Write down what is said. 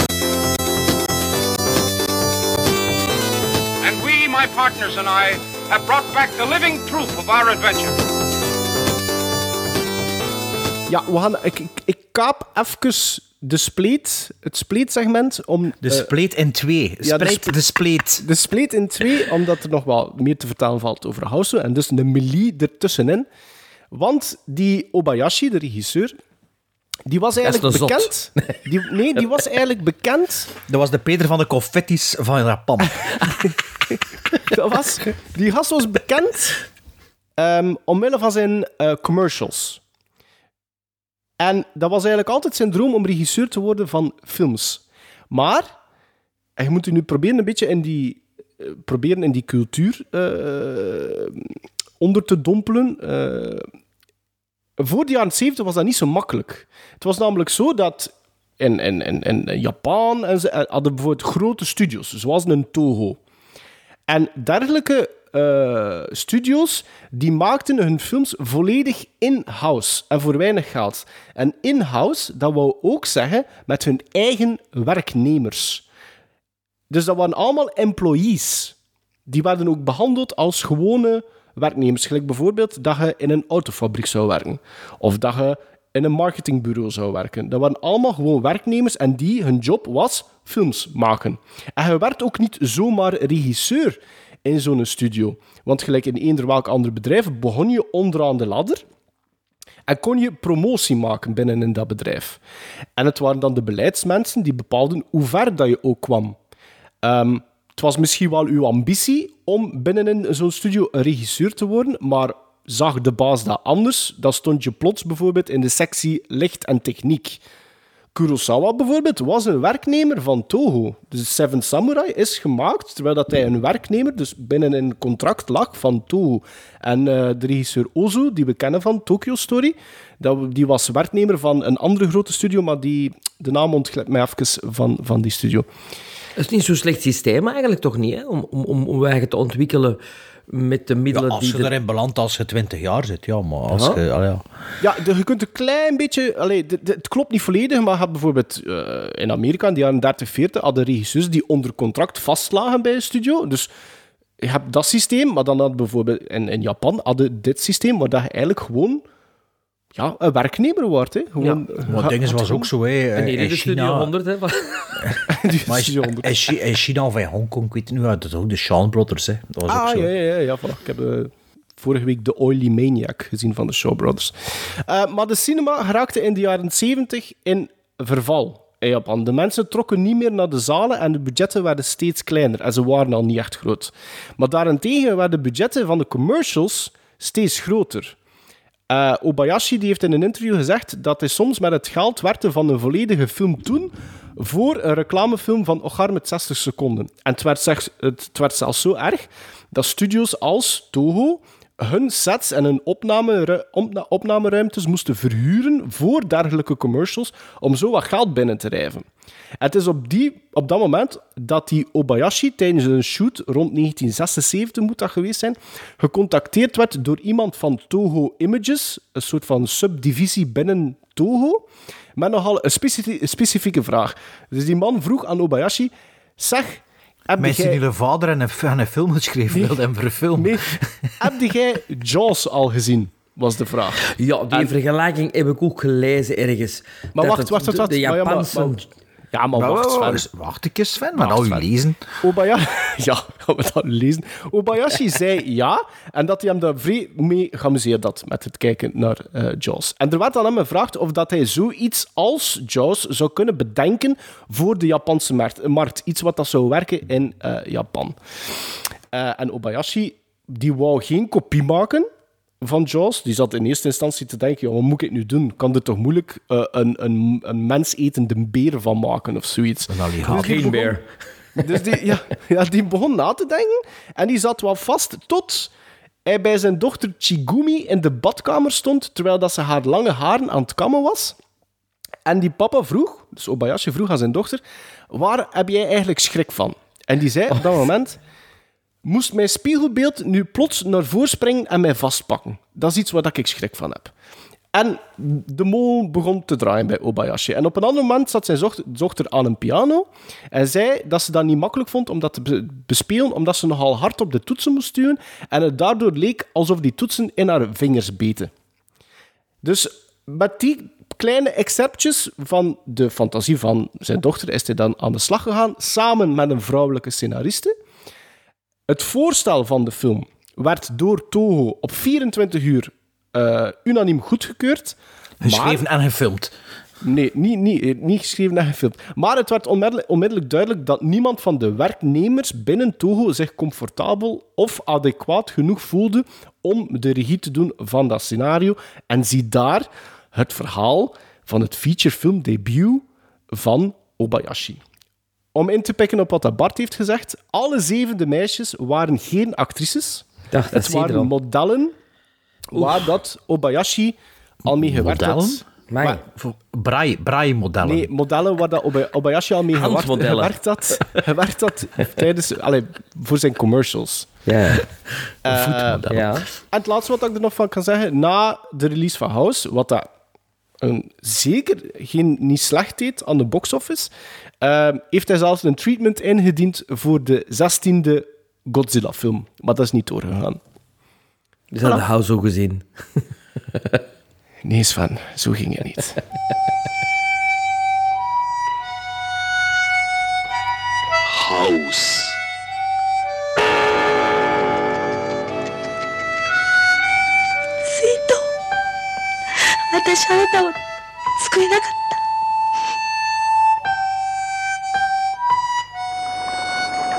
And we, my partners and I, have brought back the living proof of our adventure. Ja, we gaan, ik, ik, ik kaap even de spleet, het spleetsegment om... De eh, spleet in twee. ja, de Spreid sp- de spleet. De spleet in twee, omdat er nog wel meer te vertellen valt over House. En dus een melee ertussenin. Want die Obayashi, de regisseur, die was eigenlijk bekend. Die, nee, die was eigenlijk bekend. Dat was de Peter van de confettis van Japan. Dat was, die gast was bekend ehm, omwille van zijn eh, commercials. En dat was eigenlijk altijd zijn droom om regisseur te worden van films. Maar, en je moet je nu proberen een beetje in die, eh, proberen in die cultuur eh, onder te dompelen. eh. voor de jaren 70 was dat niet zo makkelijk. Het was namelijk zo dat in, in, in, in Japan en ze eh, hadden bijvoorbeeld grote studios, zoals een Toho. En dergelijke eh, studios die maakten hun films volledig in-house en voor weinig geld. En in-house, dat wou ook zeggen met hun eigen werknemers. Dus dat waren allemaal employees. Die werden ook behandeld als gewone werknemers. Gelijk bijvoorbeeld dat je in een autofabriek zou werken. Of dat je in een marketingbureau zou werken. Dat waren allemaal gewoon werknemers en die, hun job was films maken. En je werd ook niet zomaar regisseur in zo'n studio. Want gelijk in eender welk ander bedrijf begon je onderaan de ladder en kon je promotie maken binnen in dat bedrijf. En het waren dan de beleidsmensen die bepaalden hoe ver dat je ook kwam. Ehm, het was misschien wel uw ambitie om binnenin zo'n studio een regisseur te worden, maar zag de baas dat anders, dan stond je plots bijvoorbeeld in de sectie licht en techniek. Kurosawa bijvoorbeeld was een werknemer van Toho. Dus Seven Samurai is gemaakt terwijl dat hij een werknemer, dus binnen een contract lag van Toho. En eh, de regisseur Ozu, die we kennen van Tokyo Story, dat, die was werknemer van een andere grote studio, maar die, de naam ontglipt mij even van, van die studio. Dat is niet zo'n slecht systeem eigenlijk, toch niet? Hè? Om, om, om, om eigen te ontwikkelen met de Ja, middelen als die je er... erin belandt als je 20 jaar zit, ja, maar als Ja. je... ja. Ja, de- je kunt een klein beetje... Allee, de- de- het klopt niet volledig, maar je hebt bijvoorbeeld eh, in Amerika in de jaren 30, 40 hadden regisseurs die onder contract vastlagen bij een studio. Dus je hebt dat systeem, maar dan had bijvoorbeeld in, in Japan hadden dit systeem, waar dat je eigenlijk gewoon ja, een werknemer wordt. Hè. Gewoon, Maar dingen was ook zo, hè. En hier in de China- 100, hè. Maar studio in, China of in Hongkong, ik weet het niet, uit het ook de Shawn Brothers, hè. Dat was ook Ah, zo. ja, ja, ja, ja voilà. Ik heb eh, vorige week The Oily Maniac gezien van de Shaw Brothers. Eh, maar de cinema geraakte in de jaren 70 in verval in Japan. De mensen trokken niet meer naar de zalen en de budgetten werden steeds kleiner. En ze waren al niet echt groot. Maar daarentegen werden de budgetten van de commercials steeds groter. Eh, Obayashi die heeft in een interview gezegd dat hij soms met het geld werkte van een volledige film toen voor een reclamefilm van Ogar met 60 seconden. En het werd, het, het werd zelfs zo erg dat studios als Toho hun sets en hun opname, opna- opnameruimtes moesten verhuren voor dergelijke commercials om zo wat geld binnen te rijven. Het is op, die, op dat moment dat die Obayashi tijdens een shoot rond 1976 moet dat geweest zijn, gecontacteerd werd door iemand van Toho Images, een soort van subdivisie binnen Toho, met nogal een, een specifieke vraag. Dus die man vroeg aan Obayashi, zeg, Mensen die hun vader en een, en een film geschreven Nee. wilden een film. Nee, heb jij Jaws al gezien? Was de vraag. Ja, die En- vergelijking heb ik ook gelezen ergens. Maar Dat wacht, wacht, wacht, de- wacht. De Maar ja, maar- Japanse... maar- Ja, maar Maar wacht, wacht, Sven. wacht een keer, Sven, maar al Sven. lezen. Obayashi, ja, gaan we dat lezen. Obayashi zei ja, en dat hij hem daar vrij mee geamuseerd had met het kijken naar eh, Jaws. En er werd aan hem gevraagd of dat hij zoiets als Jaws zou kunnen bedenken voor de Japanse markt. markt. Iets wat dat zou werken in eh, Japan. Eh, en Obayashi, die wou geen kopie maken van Jaws. Die zat in eerste instantie te denken, ja, wat moet ik nu doen? Kan er toch moeilijk eh, een, een, een mensetende beer van maken of zoiets? Een alligator. Dus die begon- dus die, ja, ja, die begon na te denken en die zat wel vast tot hij bij zijn dochter Chigumi in de badkamer stond terwijl dat ze haar lange haren aan het kammen was. En die papa vroeg, dus Obayashi vroeg aan zijn dochter, waar heb jij eigenlijk schrik van? En die zei op dat moment, moest mijn spiegelbeeld nu plots naar voren springen en mij vastpakken. Dat is iets waar ik schrik van heb. En de molen begon te draaien bij Obayashi. En op een ander moment zat zijn dochter aan een piano en zei dat ze dat niet makkelijk vond om dat te be- bespelen, omdat ze nogal hard op de toetsen moest duwen en het daardoor leek alsof die toetsen in haar vingers beten. Dus met die kleine excerptjes van de fantasie van zijn dochter is hij dan aan de slag gegaan, samen met een vrouwelijke scenariste. Het voorstel van de film werd door Toho op 24 uur eh, unaniem goedgekeurd. Geschreven en gefilmd. Nee, niet, niet, niet geschreven en gefilmd. Maar het werd onmiddellijk, onmiddellijk duidelijk dat niemand van de werknemers binnen Toho zich comfortabel of adequaat genoeg voelde om de regie te doen van dat scenario. En zie daar het verhaal van het featurefilm debuut van Obayashi. Om in te pikken op wat dat Bart heeft gezegd, alle zevende meisjes waren geen actrices. Dacht, dat het waren modellen waar dat Obayashi al mee gewerkt Modellen? had. Maar Braai, braai-modellen. Nee, modellen waar dat Oba- Obayashi al mee gewerkt, had, gewerkt had tijdens, allee, voor zijn commercials. ja, Eh, ja. en het laatste wat ik er nog van kan zeggen, na de release van House, wat dat een, zeker geen, niet slecht deed aan de box-office, eh, heeft hij zelfs een treatment ingediend voor de 16e Godzilla-film. Maar dat is niet doorgegaan. Dus dat hou zo gezien. Nee, Sven, zo ging het niet. House. 私あなたを救えなかっ